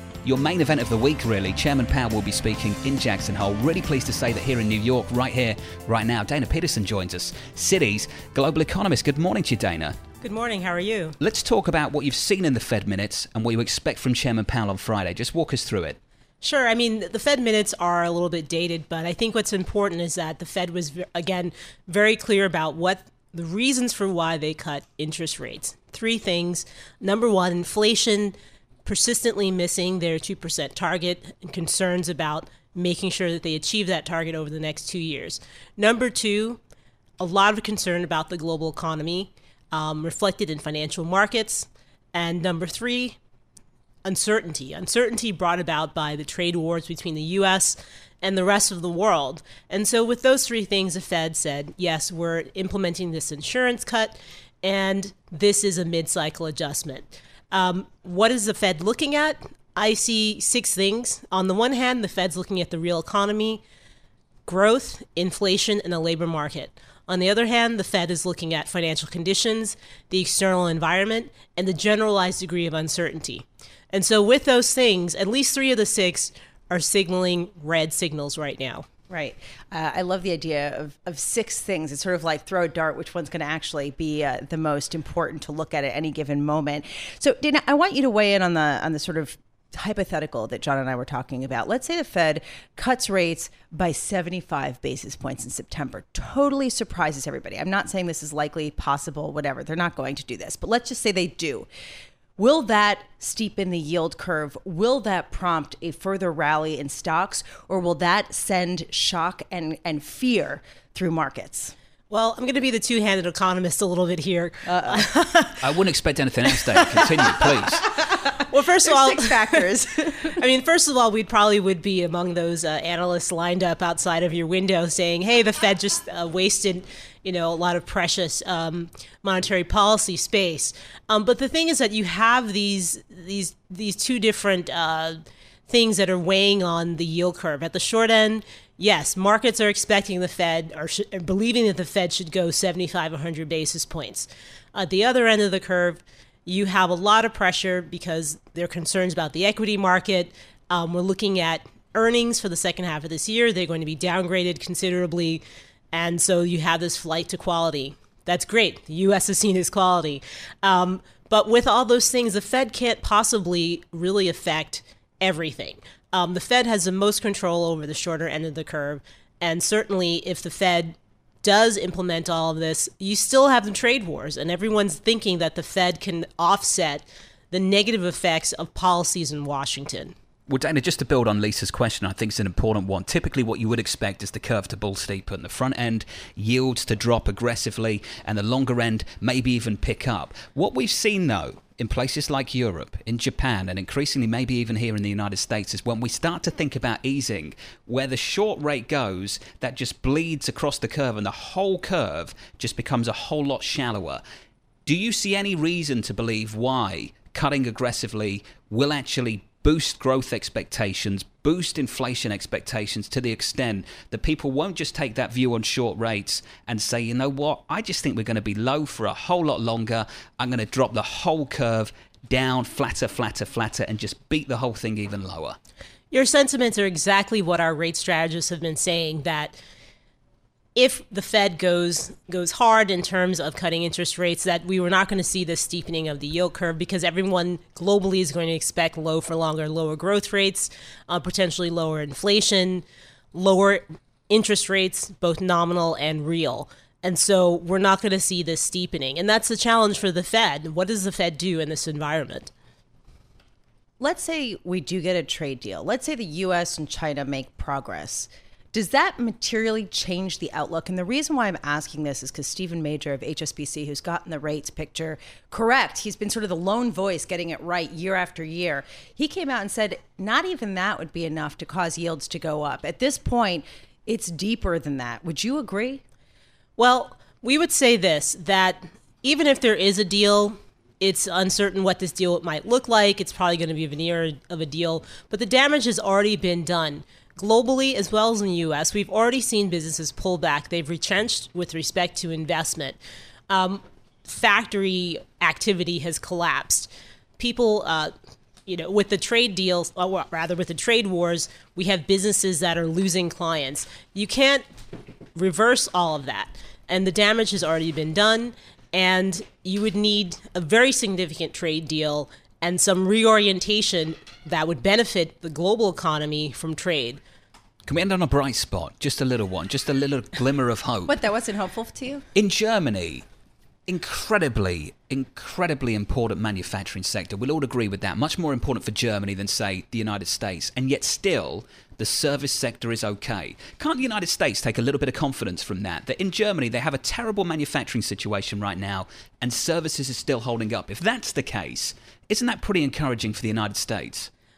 Your main event of the week, really. Chairman Powell will be speaking in Jackson Hole. Really pleased to say that here in New York, right here, right now, Dana Peterson joins us. Citi's, global economist. Good morning to you, Dana. Good morning. How are you? Let's talk about what you've seen in the Fed minutes and what you expect from Chairman Powell on Friday. Just walk us through it. Sure. I mean, the Fed minutes are a little bit dated, but I think what's important is that the Fed was, again, very clear about what the reasons for why they cut interest rates. Three things. Number one, inflation persistently missing their 2% target and concerns about making sure that they achieve that target over the next two years. Number two, a lot of concern about the global economy um, reflected in financial markets. And number three, uncertainty. Uncertainty brought about by the trade wars between the U.S. and the rest of the world. And so, with those three things, the Fed said, yes, we're implementing this insurance cut, and this is a mid cycle adjustment. Um, what is the Fed looking at? I see six things. On the one hand, the Fed's looking at the real economy, growth, inflation, and the labor market. On the other hand, the Fed is looking at financial conditions, the external environment, and the generalized degree of uncertainty. And so, with those things, at least three of the six are signaling red signals right now. Right. Uh, I love the idea of, of six things. It's sort of like throw a dart, which one's going to actually be uh, the most important to look at at any given moment. So, Dana, I want you to weigh in on the on the sort of hypothetical that John and I were talking about. Let's say the Fed cuts rates by 75 basis points in September. Totally surprises everybody. I'm not saying this is likely, possible, whatever. They're not going to do this, but let's just say they do. Will that steepen the yield curve? Will that prompt a further rally in stocks, or will that send shock and, and fear through markets? Well, I'm going to be the two-handed economist a little bit here. I wouldn't expect anything else, Dana. Continue, please. Well, first of all, six factors. I mean, first of all, we probably would be among those uh, analysts lined up outside of your window saying, "Hey, the Fed just uh, wasted." You know, a lot of precious um, monetary policy space. Um, but the thing is that you have these these these two different uh, things that are weighing on the yield curve. At the short end, yes, markets are expecting the Fed or sh- believing that the Fed should go 75, 100 basis points. At the other end of the curve, you have a lot of pressure because there are concerns about the equity market. Um, we're looking at earnings for the second half of this year. They're going to be downgraded considerably. And so you have this flight to quality. That's great. The U.S. has seen as quality. Um, but with all those things, the Fed can't possibly really affect everything. Um, the Fed has the most control over the shorter end of the curve. And certainly, if the Fed does implement all of this, you still have the trade wars, and everyone's thinking that the Fed can offset the negative effects of policies in Washington. Well, Dana, just to build on Lisa's question, I think it's an important one. Typically, what you would expect is the curve to bull steepen, the front end yields to drop aggressively, and the longer end maybe even pick up. What we've seen, though, in places like Europe, in Japan, and increasingly maybe even here in the United States is when we start to think about easing, where the short rate goes, that just bleeds across the curve and the whole curve just becomes a whole lot shallower. Do you see any reason to believe why cutting aggressively will actually boost growth expectations, boost inflation expectations to the extent that people won't just take that view on short rates and say, you know what, I just think we're going to be low for a whole lot longer. I'm going to drop the whole curve down, flatter, flatter, flatter, and just beat the whole thing even lower. Your sentiments are exactly what our rate strategists have been saying that if the Fed goes goes hard in terms of cutting interest rates, that we were not going to see the steepening of the yield curve because everyone globally is going to expect low for longer, lower growth rates, uh, potentially lower inflation, lower interest rates, both nominal and real. And so we're not going to see this steepening. And that's the challenge for the Fed. What does the Fed do in this environment? Let's say we do get a trade deal. Let's say the US and China make progress. Does that materially change the outlook? And the reason why I'm asking this is because Steven Major of HSBC, who's gotten the rates picture correct, he's been sort of the lone voice getting it right year after year. He came out and said not even that would be enough to cause yields to go up. At this point, it's deeper than that. Would you agree? Well, we would say this that even if there is a deal, It's uncertain what this deal might look like. It's probably going to be a veneer of a deal, but the damage has already been done. Globally, as well as in the US, we've already seen businesses pull back. They've retrenched with respect to investment. Um, factory activity has collapsed. People, uh, you know, with the trade deals, or rather with the trade wars, we have businesses that are losing clients. You can't reverse all of that. And the damage has already been done. And you would need a very significant trade deal and some reorientation that would benefit the global economy from trade. Can we end on a bright spot? Just a little one, just a little glimmer of hope. What, that wasn't helpful to you? In Germany, incredibly, incredibly important manufacturing sector. We'll all agree with that. Much more important for Germany than, say, the United States. And yet, still, the service sector is okay. Can't the United States take a little bit of confidence from that? That in Germany, they have a terrible manufacturing situation right now, and services is still holding up. If that's the case, isn't that pretty encouraging for the United States?